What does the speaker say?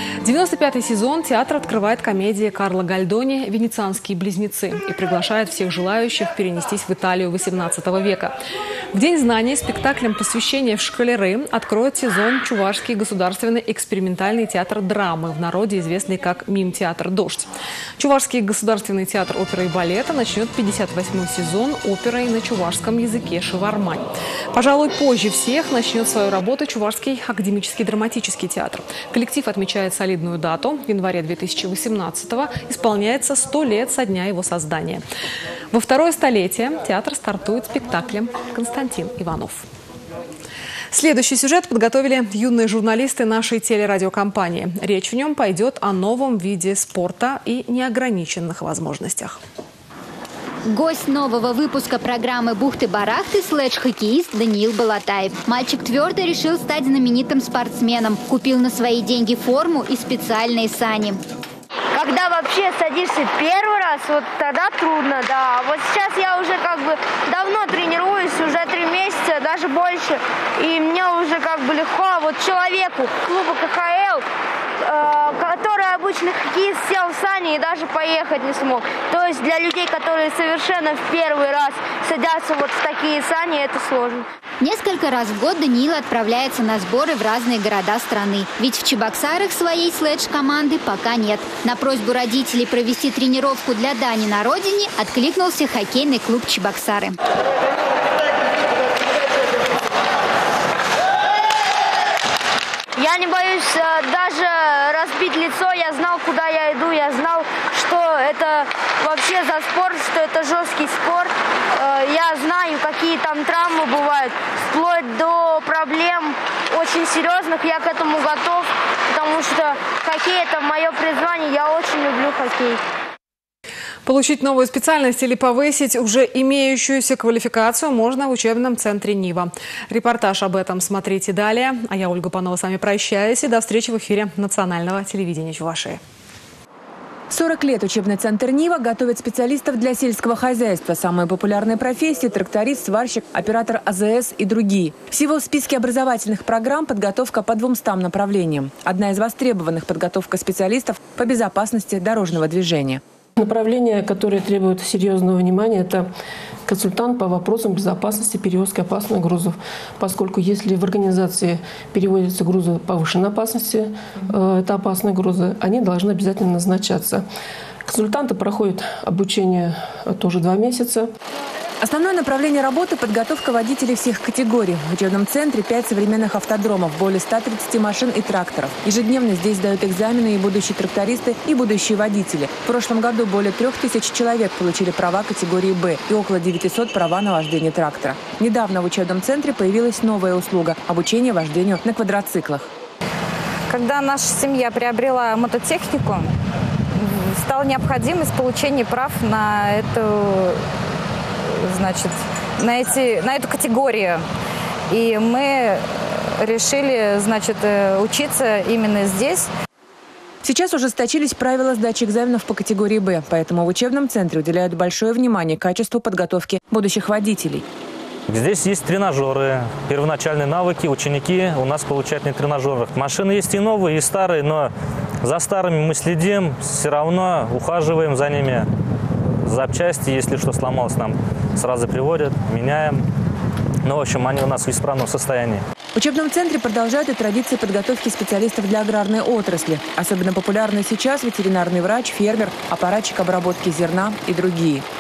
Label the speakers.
Speaker 1: 95-й сезон театр открывает комедия Карла Гальдони «Венецианские близнецы» и приглашает всех желающих перенестись в Италию XVIII века. В День знаний спектаклем посвящения в школяры откроет сезон Чувашский государственный экспериментальный театр драмы, в народе известный как мим-театр «Дождь». Чувашский государственный театр оперы и балета начнет 58-й сезон оперой на чувашском языке «Шевармань». Пожалуй, позже всех начнет свою работу Чувашский академический драматический театр. Коллектив отмечает солидную дату. В январе 2018-го исполняется 100 лет со дня его создания. Во второе столетие театр стартует спектаклем «Константин Иванов». Следующий сюжет подготовили юные журналисты нашей телерадиокомпании. Речь в нем пойдет о новом виде спорта и неограниченных возможностях.
Speaker 2: Гость нового выпуска программы «Бухты-барахты» слэдж-хоккеист Даниил Балатаев. Мальчик твердо решил стать знаменитым спортсменом. Купил на свои деньги форму и специальные сани.
Speaker 3: Когда вообще садишься первый раз, вот тогда трудно, да. Вот сейчас я уже как бы давно тренируюсь, уже три месяца, даже больше. И мне уже как бы легко. А вот человеку клуба КХЛ, э, который обычно хоккеист сел в сани и даже поехать не смог. То есть для людей, которые совершенно в первый раз садятся вот в такие сани, это сложно.
Speaker 2: Несколько раз в год Даниил отправляется на сборы в разные города страны. Ведь в Чебоксарах своей слэдж-команды пока нет. На просьбу родителей провести тренировку для Дани на родине откликнулся хоккейный клуб «Чебоксары».
Speaker 3: Я не боюсь э, даже разбить лицо. Я знал, куда я иду. Я знал, что это вообще за спорт, что это жесткий знаю, какие там травмы бывают. Вплоть до проблем очень серьезных. Я к этому готов, потому что хоккей – это мое призвание. Я очень люблю хоккей.
Speaker 1: Получить новую специальность или повысить уже имеющуюся квалификацию можно в учебном центре «Нива». Репортаж об этом смотрите далее. А я, Ольга Панова, с вами прощаюсь и до встречи в эфире национального телевидения Чувашии.
Speaker 4: 40 лет учебный центр «Нива» готовит специалистов для сельского хозяйства. Самые популярные профессии – тракторист, сварщик, оператор АЗС и другие. Всего в списке образовательных программ подготовка по 200 направлениям. Одна из востребованных – подготовка специалистов по безопасности дорожного движения.
Speaker 5: Направление, которое требует серьезного внимания, это консультант по вопросам безопасности перевозки опасных грузов. Поскольку если в организации переводятся грузы повышенной опасности, э, это опасные грузы, они должны обязательно назначаться. Консультанты проходят обучение тоже два месяца.
Speaker 4: Основное направление работы – подготовка водителей всех категорий. В учебном центре пять современных автодромов, более 130 машин и тракторов. Ежедневно здесь сдают экзамены и будущие трактористы, и будущие водители. В прошлом году более трех тысяч человек получили права категории «Б» и около 900 права на вождение трактора. Недавно в учебном центре появилась новая услуга – обучение вождению на квадроциклах.
Speaker 6: Когда наша семья приобрела мототехнику, стала необходимость получения прав на эту значит, на, эти, на эту категорию. И мы решили, значит, э, учиться именно здесь.
Speaker 4: Сейчас ужесточились правила сдачи экзаменов по категории «Б», поэтому в учебном центре уделяют большое внимание качеству подготовки будущих водителей.
Speaker 7: Здесь есть тренажеры, первоначальные навыки, ученики у нас получают на тренажерах. Машины есть и новые, и старые, но за старыми мы следим, все равно ухаживаем за ними запчасти, если что сломалось, нам сразу приводят, меняем. Ну, в общем, они у нас в исправном состоянии.
Speaker 4: В учебном центре продолжают и традиции подготовки специалистов для аграрной отрасли. Особенно популярны сейчас ветеринарный врач, фермер, аппаратчик обработки зерна и другие.